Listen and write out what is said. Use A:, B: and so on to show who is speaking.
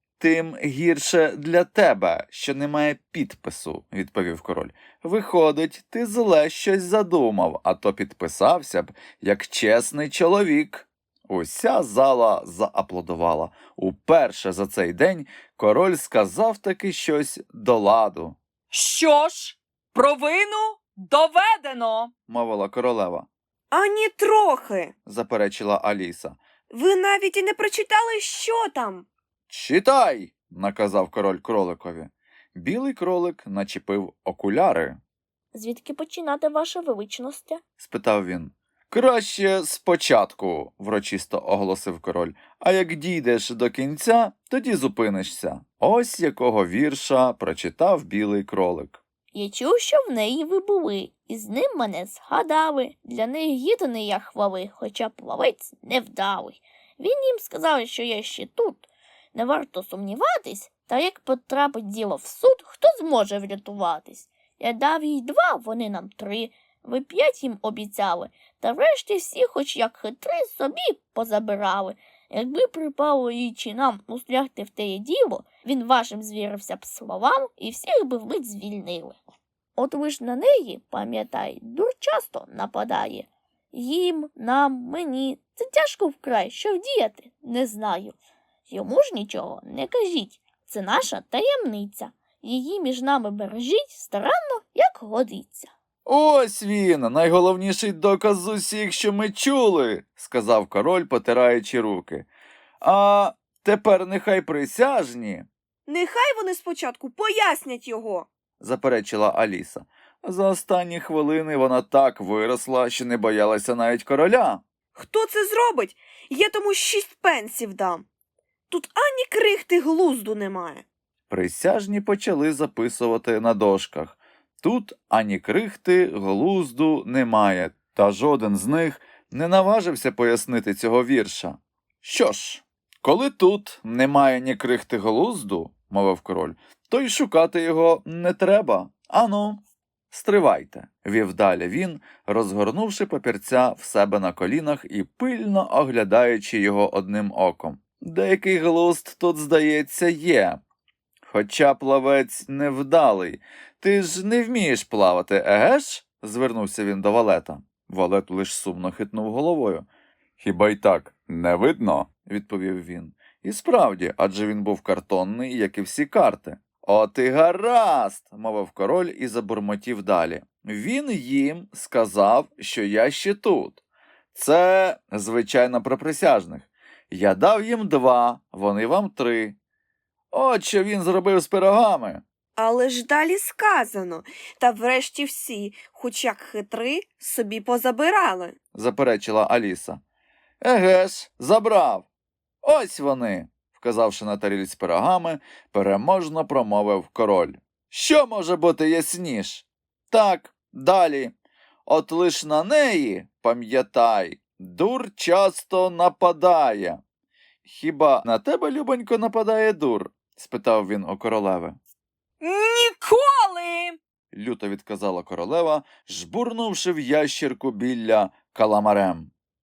A: Тим гірше для тебе, що немає підпису, відповів король. Виходить, ти зле щось задумав, а то підписався б як чесний чоловік. Уся зала зааплодувала. Уперше за цей день король сказав таки щось до ладу,
B: Що ж, провину доведено.
A: мовила королева,
C: Ані трохи.
A: заперечила Аліса.
C: Ви навіть і не прочитали, що там.
A: Читай, наказав король кроликові. Білий кролик начепив окуляри,
D: Звідки починати ваша величність?
A: спитав він. Краще спочатку, врочисто оголосив король, а як дійдеш до кінця, тоді зупинишся. Ось якого вірша прочитав білий кролик.
D: Я чув, що в неї ви були, і з ним мене згадали. Для них гідний я хвали, хоча плавець невдалий. Він їм сказав, що я ще тут. Не варто сумніватись, та як потрапить діло в суд, хто зможе врятуватись? Я дав їй два, вони нам три. Ви п'ять їм обіцяли, та врешті всі, хоч як хитри, собі позабирали. Якби припало їй чи нам устрягти в теє діло, він вашим звірився б словам і всіх би вмить звільнили. От ви ж на неї, пам'ятай, дур часто нападає. Їм, нам, мені. Це тяжко вкрай, що вдіяти, не знаю. Йому ж нічого не кажіть. Це наша таємниця. Її між нами бережіть старанно, як годиться.
A: Ось він, найголовніший доказ з усіх, що ми чули, сказав король, потираючи руки. А тепер нехай присяжні,
C: Нехай вони спочатку пояснять його.
A: заперечила Аліса. За останні хвилини вона так виросла, що не боялася навіть короля.
C: Хто це зробить? Я тому шість пенсів дам. Тут ані крихти глузду немає.
A: Присяжні почали записувати на дошках. Тут ані крихти, глузду немає, та жоден з них не наважився пояснити цього вірша. Що ж, коли тут немає ні крихти глузду, мовив король, то й шукати його не треба. Ану, стривайте, вів далі він, розгорнувши папірця в себе на колінах і пильно оглядаючи його одним оком. Деякий глузд тут, здається, є. Хоча плавець невдалий. Ти ж не вмієш плавати, еге ж? звернувся він до валета. Валет лиш сумно хитнув головою. Хіба й так не видно? відповів він. І справді, адже він був картонний, як і всі карти. От і гаразд, мовив король і забурмотів далі. Він їм сказав, що я ще тут. Це, звичайно, про присяжних. Я дав їм два, вони вам три. От що він зробив з пирогами.
C: Але ж далі сказано, та врешті всі, хоч як хитри, собі позабирали.
A: заперечила Аліса. Еге ж, забрав. Ось вони, вказавши на таріль з пирогами, переможно промовив король. Що може бути ясніш? Так, далі. От лиш на неї, пам'ятай, дур часто нападає. Хіба на тебе, любонько, нападає дур? спитав він у королеви.
B: Ніколи.
A: люто відказала королева, жбурнувши в ящірку біля каламарем.